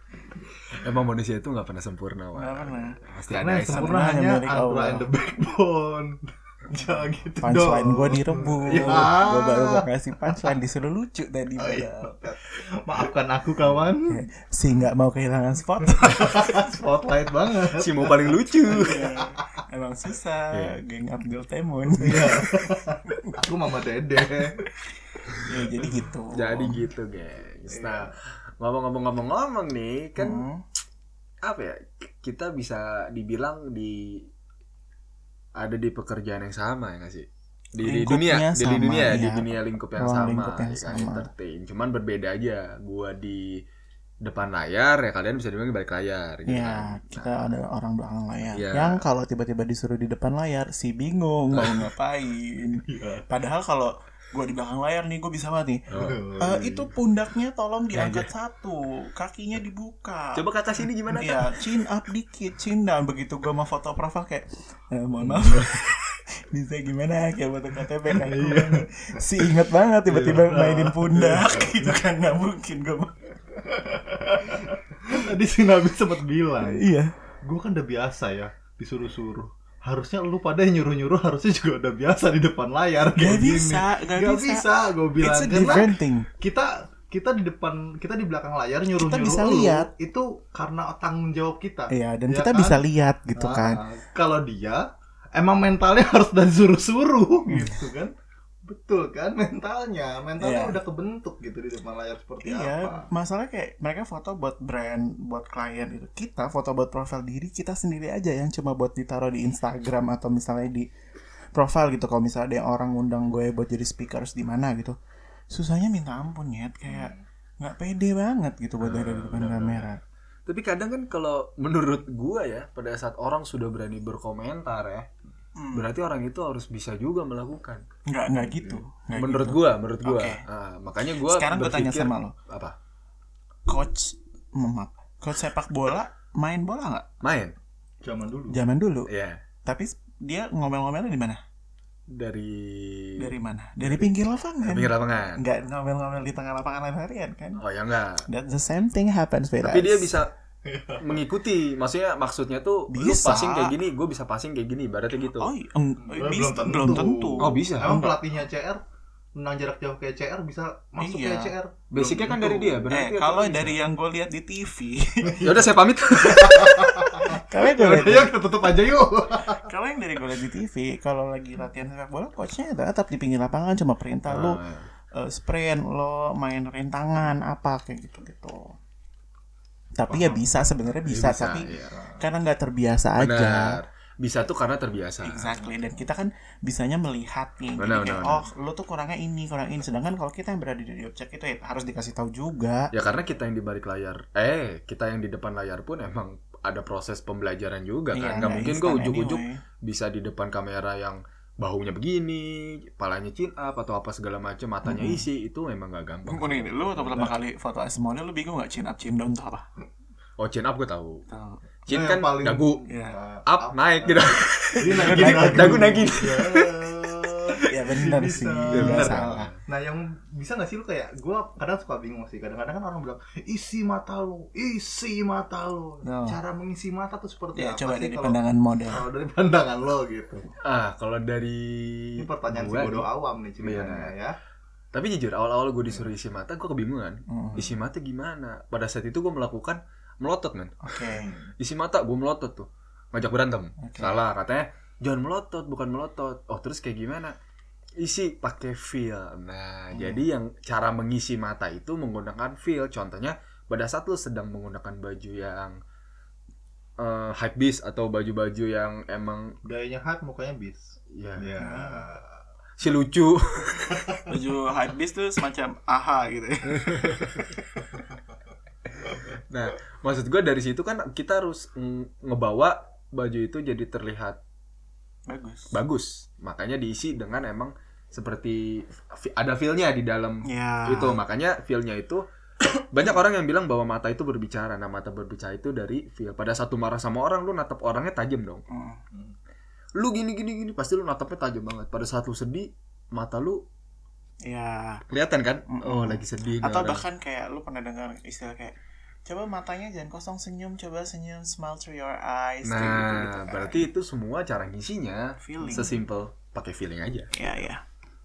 Emang manusia itu nggak pernah sempurna, Wak. Nggak pernah. Pasti Karena ada yang yang sempurna Karena hanya milik Andra Allah. and the Backbone. Jangan gitu punchline dong. gue direbut Ya. gue baru mau kasih punchline disuruh lucu tadi Oh, iya. padahal. Maafkan aku Iya. kawan. si nggak mau kehilangan spot Spotlight banget. si mau paling lucu. Ya, emang susah geng Abdul Temun Iya. aku mama dede. ya, jadi gitu Jadi gitu, guys. Nah, ngomong-ngomong-ngomong-ngomong nih, kan Hmm. apa ya? Kita bisa dibilang di ada di pekerjaan yang sama ya nggak sih? Di, di dunia, Lingkupnya di, di sama, dunia, di iya. dunia lingkup yang Ruang sama, lingkup yang ya kan? sama. entertain. Cuman berbeda aja. Gua di depan layar ya kalian bisa dibilang di balik layar gitu Ya, kan. kita ada orang belakang layar. Ya. Yang kalau tiba-tiba disuruh di depan layar, si bingung mau ngapain. Padahal kalau gue di belakang layar nih, gue bisa banget nih. Oh. iya. "Eh, itu pundaknya tolong diangkat satu, kakinya dibuka. Coba kata sini gimana? Kak? Iya. Ya, chin up dikit, chin down. Begitu gue mau foto profil kayak, "Eh, mohon maaf. Iya. bisa gimana kayak foto KTP kan si inget banget Iya. tiba-tiba mainin pundak gitu kan nggak mungkin gue Tadi si Nabi sempat bilang. iya gue kan udah biasa ya disuruh-suruh harusnya lu pada yang nyuruh-nyuruh harusnya juga udah biasa di depan layar Gak kayak gini. bisa, gak Gak bisa. bisa gue bilang it's a karena different thing kita kita di depan kita di belakang layar nyuruh-nyuruh Kita bisa lu, lihat. itu karena tanggung jawab kita Iya, dan Ya kita kan? bisa lihat gitu Ah, kan. kalau dia emang mentalnya harus dan suruh-suruh Hmm. gitu kan betul kan mentalnya mentalnya Iya. udah kebentuk gitu di depan layar seperti apa Iya, masalah kayak mereka foto buat brand, buat klien gitu. Kita foto buat profil diri kita sendiri aja yang cuma buat ditaruh di Instagram atau misalnya di profil gitu. Kalau misalnya ada yang orang ngundang gue buat jadi speakers di mana gitu. Susahnya minta ampun ya, kayak Hmm. nggak pede banget gitu buat Ah, ada di depan kamera. Tapi kadang kan kalau menurut gua ya, pada saat orang sudah berani berkomentar ya, berarti orang itu harus bisa juga melakukan. Hmm. Nggak nggak gitu. nggak Iya. menurut gitu. gua, menurut gua. Oke. Ah, makanya gua Sekarang gua tanya berpikir- sama lo. Apa? coach, maaf, coach sepak bola main bola nggak? Main. zaman dulu Zaman dulu. Iya. Tapi dia ngomel-ngomelnya di mana? dari, Dari mana? Dari pinggir lapangan. pinggir lapangan. Nggak ngomel-ngomel di tengah lapangan lain harian kan? Oh ya enggak. That the same thing happens with Tapi us. dia bisa mengikuti, maksudnya maksudnya tuh lu Bisa. passing kayak gini, gue bisa passing kayak gini, ibaratnya gitu. Oh, iya, eng- Belum bisa- tentu. belum tentu. Oh, bisa. Emang pelatihnya CR menang jarak jauh kayak CR bisa masuk Iya. kayak CR. Basicnya kan Belum dari tentu. dia, berarti. Eh, kalau dari yang gue lihat di TV, ya udah saya pamit. kalau yang Ya gue udah, lihat Iya. ya kita tutup aja yuk. kalau yang dari gue lihat di TV, kalau lagi latihan sepak bola, coachnya ya tetap di pinggir lapangan cuma perintah Ah, lo iya. eh, sprint, lo main rintangan apa kayak gitu gitu. Tapi ya bisa sebenarnya bisa, bisa, tapi iya. karena nggak terbiasa aja. Benar. Bisa tuh karena terbiasa. Exactly. Dan kita kan bisanya melihat nih, Benar, Jadi kayak, benar, oh lo tuh kurangnya ini, kurang ini. Sedangkan kalau kita yang berada di objek itu ya harus dikasih tahu juga. Ya karena kita yang di balik layar, eh kita yang di depan layar pun emang ada proses pembelajaran juga kan. Iya, Nggak nggak mungkin gue instan ujuk-ujuk anyway. bisa di depan kamera yang bahunya begini, palanya chin up atau apa segala macam, matanya isi itu memang nggak gampang. Mumpuni ini, lu waktu pertama kali foto asmolnya lu bingung gak chin up chin down tuh apa? Oh chin up gue tahu. Tahu. Chin Nah, kan yang paling- dagu, Ya, up, naik gitu. Ini lagi Iya. Gini, dagu naik gitu. gini. ya benar Bisa. sih, Ya, nggak benar. salah. Nah yang bisa gak sih lu kayak gue kadang suka bingung sih kadang-kadang kan orang bilang isi mata lu, isi mata lu. No. Cara mengisi mata tuh seperti Ya apa coba sih dari kalau pandangan model. kalau dari pandangan lo gitu. Ah kalau dari Ini pertanyaan si gua bodoh nih, awam nih ceritanya Iya. ya. Tapi jujur awal-awal gue disuruh isi mata gue kebingungan. Hmm, Oke. Isi mata gimana? Pada saat itu gue melakukan melotot men. Isi mata gue melotot tuh. Ngajak berantem. Oke. Salah katanya jangan melotot bukan melotot. Oh terus kayak gimana? Isi pakai feel. Nah Hmm. jadi yang cara mengisi mata itu menggunakan feel. Contohnya pada saat lu sedang menggunakan baju yang eh hype beast atau baju-baju yang emang Gayanya hard mukanya bis. ya Iya. Ya. si lucu Baju high beast tuh semacam aha gitu ya. Nah, maksud gue dari situ kan kita harus mm, ngebawa baju itu jadi terlihat Bagus. bagus. Makanya diisi dengan emang seperti fi- ada feel-nya di dalam Ya. itu. Gitu, Makanya feel-nya itu banyak orang yang bilang bahwa mata itu berbicara. Nah, mata berbicara itu dari feel. Pada satu marah sama orang lu natap orangnya tajam dong. Hmm. Lu gini gini gini pasti lu natapnya tajam banget. Pada saat lu sedih, mata lu Ya. kelihatan kan? Mm-mm. Oh, lagi sedih nih Atau orang. bahkan kayak lu pernah dengar istilah kayak coba matanya jangan kosong senyum, coba senyum smile through your eyes. kayak gitu-gitu Nah, kan. berarti itu semua cara ngisinya Feeling. sesimpel pakai feeling aja. Ya ya.